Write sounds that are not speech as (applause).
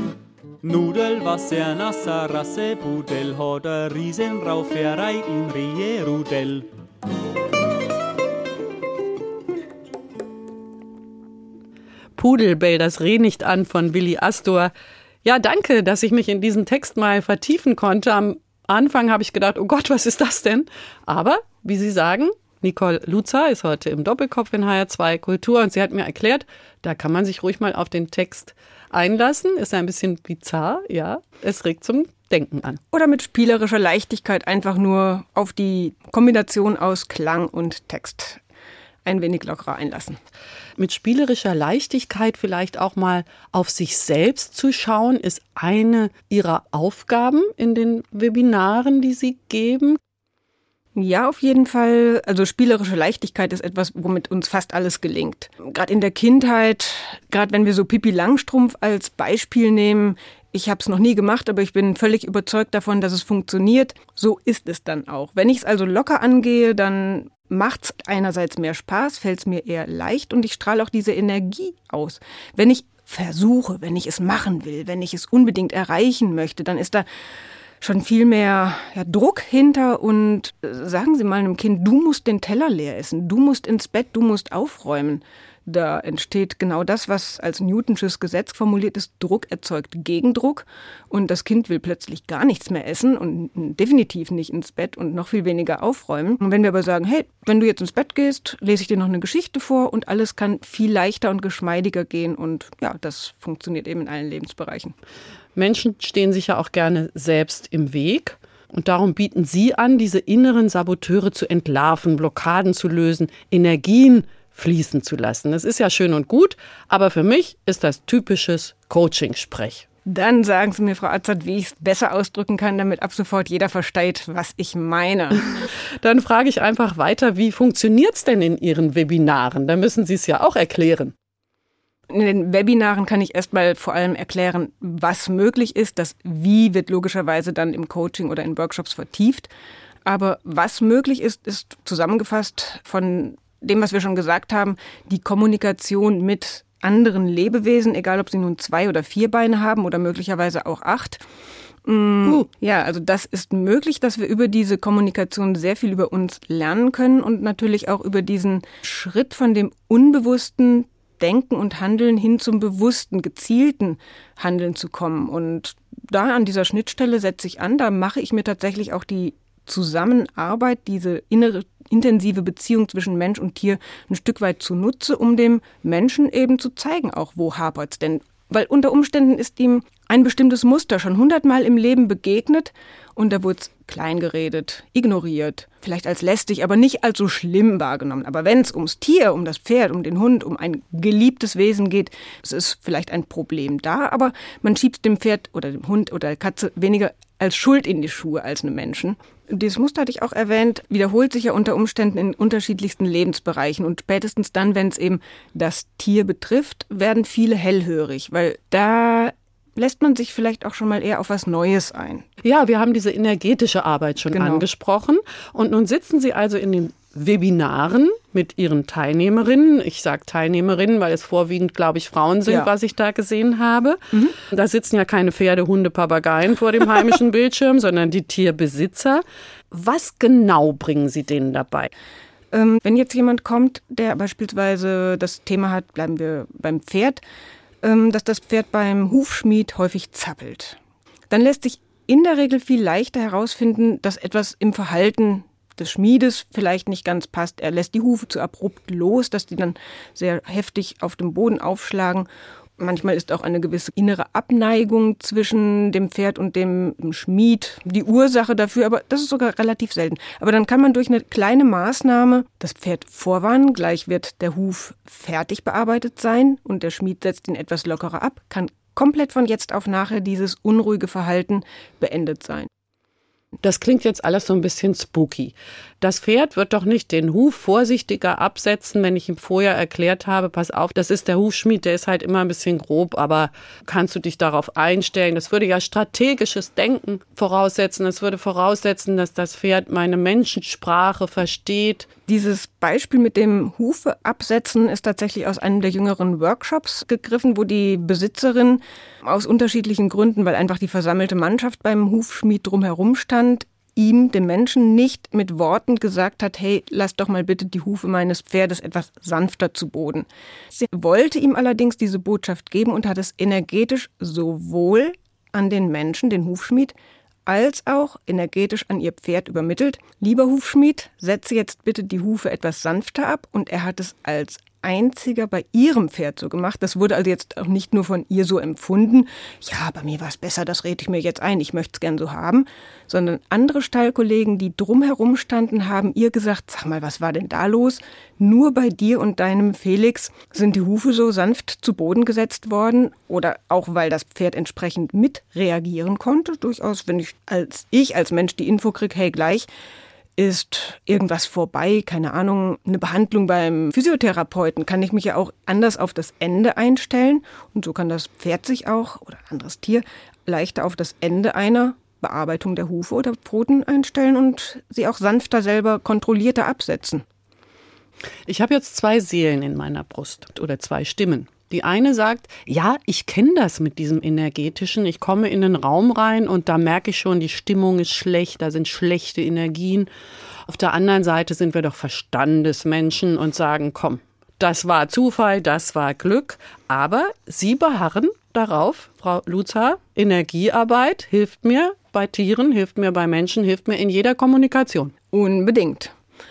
Nudelwasser, nasser Rasse, hat a Riesenrauferei in Rierudel. Pudel bell das Reh nicht an von Willi Astor. Ja, danke, dass ich mich in diesen Text mal vertiefen konnte. Am Anfang habe ich gedacht, oh Gott, was ist das denn? Aber, wie Sie sagen, Nicole Luzer ist heute im Doppelkopf in HR2 Kultur und sie hat mir erklärt, da kann man sich ruhig mal auf den Text einlassen. Ist ein bisschen bizarr, ja. Es regt zum Denken an. Oder mit spielerischer Leichtigkeit einfach nur auf die Kombination aus Klang und Text ein wenig lockerer einlassen. Mit spielerischer Leichtigkeit vielleicht auch mal auf sich selbst zu schauen, ist eine Ihrer Aufgaben in den Webinaren, die Sie geben. Ja, auf jeden Fall. Also spielerische Leichtigkeit ist etwas, womit uns fast alles gelingt. Gerade in der Kindheit, gerade wenn wir so Pipi Langstrumpf als Beispiel nehmen, ich habe es noch nie gemacht, aber ich bin völlig überzeugt davon, dass es funktioniert. So ist es dann auch. Wenn ich es also locker angehe, dann macht es einerseits mehr Spaß, fällt es mir eher leicht und ich strahle auch diese Energie aus. Wenn ich versuche, wenn ich es machen will, wenn ich es unbedingt erreichen möchte, dann ist da schon viel mehr ja, Druck hinter und äh, sagen Sie mal einem Kind, du musst den Teller leer essen, du musst ins Bett, du musst aufräumen. Da entsteht genau das, was als Newtonsches Gesetz formuliert ist, Druck erzeugt Gegendruck und das Kind will plötzlich gar nichts mehr essen und definitiv nicht ins Bett und noch viel weniger aufräumen. Und wenn wir aber sagen, hey, wenn du jetzt ins Bett gehst, lese ich dir noch eine Geschichte vor und alles kann viel leichter und geschmeidiger gehen und ja, das funktioniert eben in allen Lebensbereichen. Menschen stehen sich ja auch gerne selbst im Weg. Und darum bieten Sie an, diese inneren Saboteure zu entlarven, Blockaden zu lösen, Energien fließen zu lassen. Das ist ja schön und gut, aber für mich ist das typisches Coaching-Sprech. Dann sagen Sie mir, Frau Azad, wie ich es besser ausdrücken kann, damit ab sofort jeder versteht, was ich meine. (laughs) Dann frage ich einfach weiter, wie funktioniert es denn in Ihren Webinaren? Da müssen Sie es ja auch erklären. In den Webinaren kann ich erstmal vor allem erklären, was möglich ist. Das Wie wird logischerweise dann im Coaching oder in Workshops vertieft. Aber was möglich ist, ist zusammengefasst von dem, was wir schon gesagt haben, die Kommunikation mit anderen Lebewesen, egal ob sie nun zwei oder vier Beine haben oder möglicherweise auch acht. Uh. Ja, also das ist möglich, dass wir über diese Kommunikation sehr viel über uns lernen können und natürlich auch über diesen Schritt von dem Unbewussten Denken und Handeln hin zum bewussten, gezielten Handeln zu kommen. Und da an dieser Schnittstelle setze ich an, da mache ich mir tatsächlich auch die Zusammenarbeit, diese innere intensive Beziehung zwischen Mensch und Tier ein Stück weit zunutze, um dem Menschen eben zu zeigen, auch wo hapert's denn. Weil unter Umständen ist ihm ein bestimmtes Muster schon hundertmal im Leben begegnet und da wurde es klein geredet, ignoriert, vielleicht als lästig, aber nicht als so schlimm wahrgenommen. Aber wenn es ums Tier, um das Pferd, um den Hund, um ein geliebtes Wesen geht, es ist vielleicht ein Problem da, aber man schiebt dem Pferd oder dem Hund oder der Katze weniger als Schuld in die Schuhe als einem Menschen. Dieses Muster hatte ich auch erwähnt, wiederholt sich ja unter Umständen in unterschiedlichsten Lebensbereichen. Und spätestens dann, wenn es eben das Tier betrifft, werden viele hellhörig, weil da lässt man sich vielleicht auch schon mal eher auf was Neues ein. Ja, wir haben diese energetische Arbeit schon genau. angesprochen. Und nun sitzen Sie also in den Webinaren mit Ihren Teilnehmerinnen. Ich sage Teilnehmerinnen, weil es vorwiegend, glaube ich, Frauen sind, ja. was ich da gesehen habe. Mhm. Da sitzen ja keine Pferde, Hunde, Papageien vor dem heimischen (laughs) Bildschirm, sondern die Tierbesitzer. Was genau bringen Sie denen dabei? Ähm, wenn jetzt jemand kommt, der beispielsweise das Thema hat, bleiben wir beim Pferd, dass das Pferd beim Hufschmied häufig zappelt. Dann lässt sich in der Regel viel leichter herausfinden, dass etwas im Verhalten des Schmiedes vielleicht nicht ganz passt. Er lässt die Hufe zu abrupt los, dass die dann sehr heftig auf dem Boden aufschlagen Manchmal ist auch eine gewisse innere Abneigung zwischen dem Pferd und dem Schmied die Ursache dafür, aber das ist sogar relativ selten. Aber dann kann man durch eine kleine Maßnahme das Pferd vorwarnen, gleich wird der Huf fertig bearbeitet sein und der Schmied setzt ihn etwas lockerer ab, kann komplett von jetzt auf nachher dieses unruhige Verhalten beendet sein. Das klingt jetzt alles so ein bisschen spooky. Das Pferd wird doch nicht den Huf vorsichtiger absetzen, wenn ich ihm vorher erklärt habe, pass auf, das ist der Hufschmied, der ist halt immer ein bisschen grob, aber kannst du dich darauf einstellen? Das würde ja strategisches Denken voraussetzen. Das würde voraussetzen, dass das Pferd meine Menschensprache versteht, dieses Beispiel mit dem Hufe absetzen ist tatsächlich aus einem der jüngeren Workshops gegriffen, wo die Besitzerin aus unterschiedlichen Gründen, weil einfach die versammelte Mannschaft beim Hufschmied drumherum stand, ihm, dem Menschen, nicht mit Worten gesagt hat, hey, lass doch mal bitte die Hufe meines Pferdes etwas sanfter zu Boden. Sie wollte ihm allerdings diese Botschaft geben und hat es energetisch sowohl an den Menschen, den Hufschmied, als auch energetisch an ihr Pferd übermittelt. Lieber Hufschmied, setze jetzt bitte die Hufe etwas sanfter ab und er hat es als einziger bei ihrem Pferd so gemacht. Das wurde also jetzt auch nicht nur von ihr so empfunden. Ja, bei mir war es besser, das rede ich mir jetzt ein, ich möchte es gern so haben. Sondern andere Stallkollegen, die drumherum standen, haben ihr gesagt, sag mal, was war denn da los? Nur bei dir und deinem Felix sind die Hufe so sanft zu Boden gesetzt worden oder auch weil das Pferd entsprechend mit reagieren konnte. Durchaus, wenn ich als ich als Mensch die Info kriege, hey gleich, ist irgendwas vorbei, keine Ahnung, eine Behandlung beim Physiotherapeuten, kann ich mich ja auch anders auf das Ende einstellen. Und so kann das Pferd sich auch oder ein anderes Tier leichter auf das Ende einer Bearbeitung der Hufe oder Pfoten einstellen und sie auch sanfter selber kontrollierter absetzen. Ich habe jetzt zwei Seelen in meiner Brust oder zwei Stimmen. Die eine sagt, ja, ich kenne das mit diesem energetischen. Ich komme in den Raum rein und da merke ich schon, die Stimmung ist schlecht, da sind schlechte Energien. Auf der anderen Seite sind wir doch Verstandesmenschen und sagen, komm, das war Zufall, das war Glück. Aber Sie beharren darauf, Frau Luzar, Energiearbeit hilft mir bei Tieren, hilft mir bei Menschen, hilft mir in jeder Kommunikation. Unbedingt.